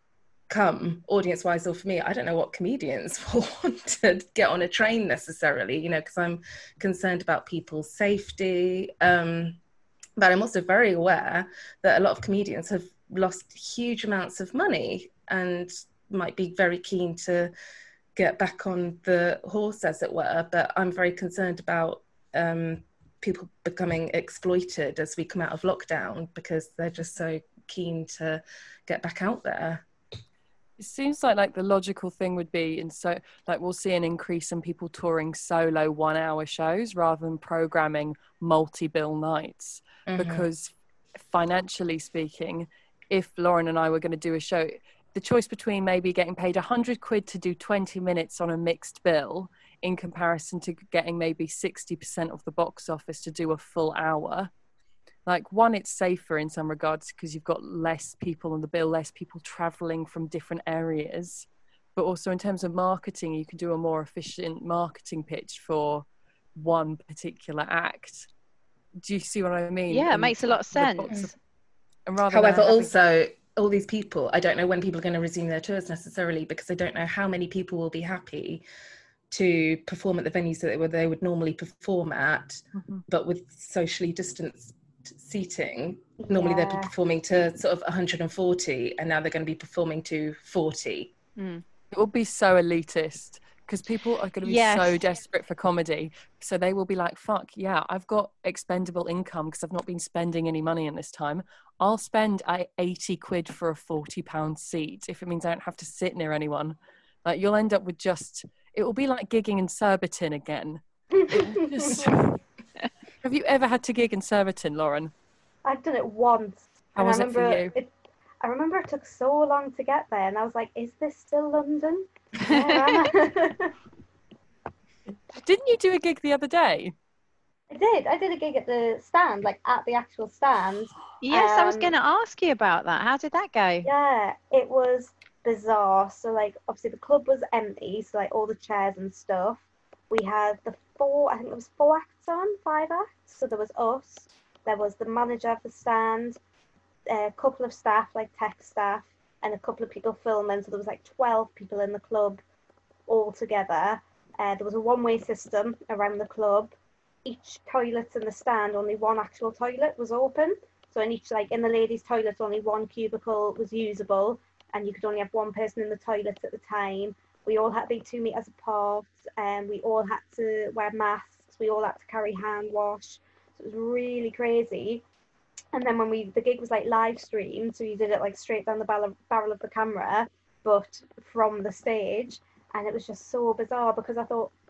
come audience wise or for me? I don't know what comedians will want to get on a train necessarily you know because i'm concerned about people's safety um, but i'm also very aware that a lot of comedians have lost huge amounts of money and might be very keen to get back on the horse as it were but i'm very concerned about um, people becoming exploited as we come out of lockdown because they're just so keen to get back out there it seems like like the logical thing would be and so like we'll see an increase in people touring solo one hour shows rather than programming multi-bill nights mm-hmm. because financially speaking if lauren and i were going to do a show the choice between maybe getting paid 100 quid to do 20 minutes on a mixed bill in comparison to getting maybe 60% of the box office to do a full hour. Like one it's safer in some regards because you've got less people on the bill less people traveling from different areas. But also in terms of marketing you can do a more efficient marketing pitch for one particular act. Do you see what i mean? Yeah it makes a lot of sense. and rather however also all these people i don't know when people are going to resume their tours necessarily because i don't know how many people will be happy to perform at the venues that they, where they would normally perform at mm-hmm. but with socially distanced seating normally yeah. they'd be performing to sort of 140 and now they're going to be performing to 40 mm. it will be so elitist because people are going to be yes. so desperate for comedy so they will be like fuck yeah i've got expendable income because i've not been spending any money in this time i'll spend 80 quid for a 40 pound seat if it means i don't have to sit near anyone like you'll end up with just it will be like gigging in surbiton again just, have you ever had to gig in Surbiton, Lauren? I've done it once. How was I remember it for you? It, I remember it took so long to get there, and I was like, "Is this still London?" Didn't you do a gig the other day? I did. I did a gig at the stand, like at the actual stand. Yes, um, I was um, going to ask you about that. How did that go? Yeah, it was bizarre. So, like, obviously the club was empty, so like all the chairs and stuff. We had the four, I think it was four acts on, five acts. So there was us, there was the manager of the stand, a couple of staff, like tech staff, and a couple of people filming. So there was like 12 people in the club all together. Uh, there was a one-way system around the club. Each toilet in the stand, only one actual toilet was open. So in each, like in the ladies' toilet, only one cubicle was usable, and you could only have one person in the toilet at the time. We all had to be two meters apart, and we all had to wear masks. We all had to carry hand wash. So it was really crazy. And then when we the gig was like live streamed, so you did it like straight down the barrel, barrel of the camera, but from the stage, and it was just so bizarre because I thought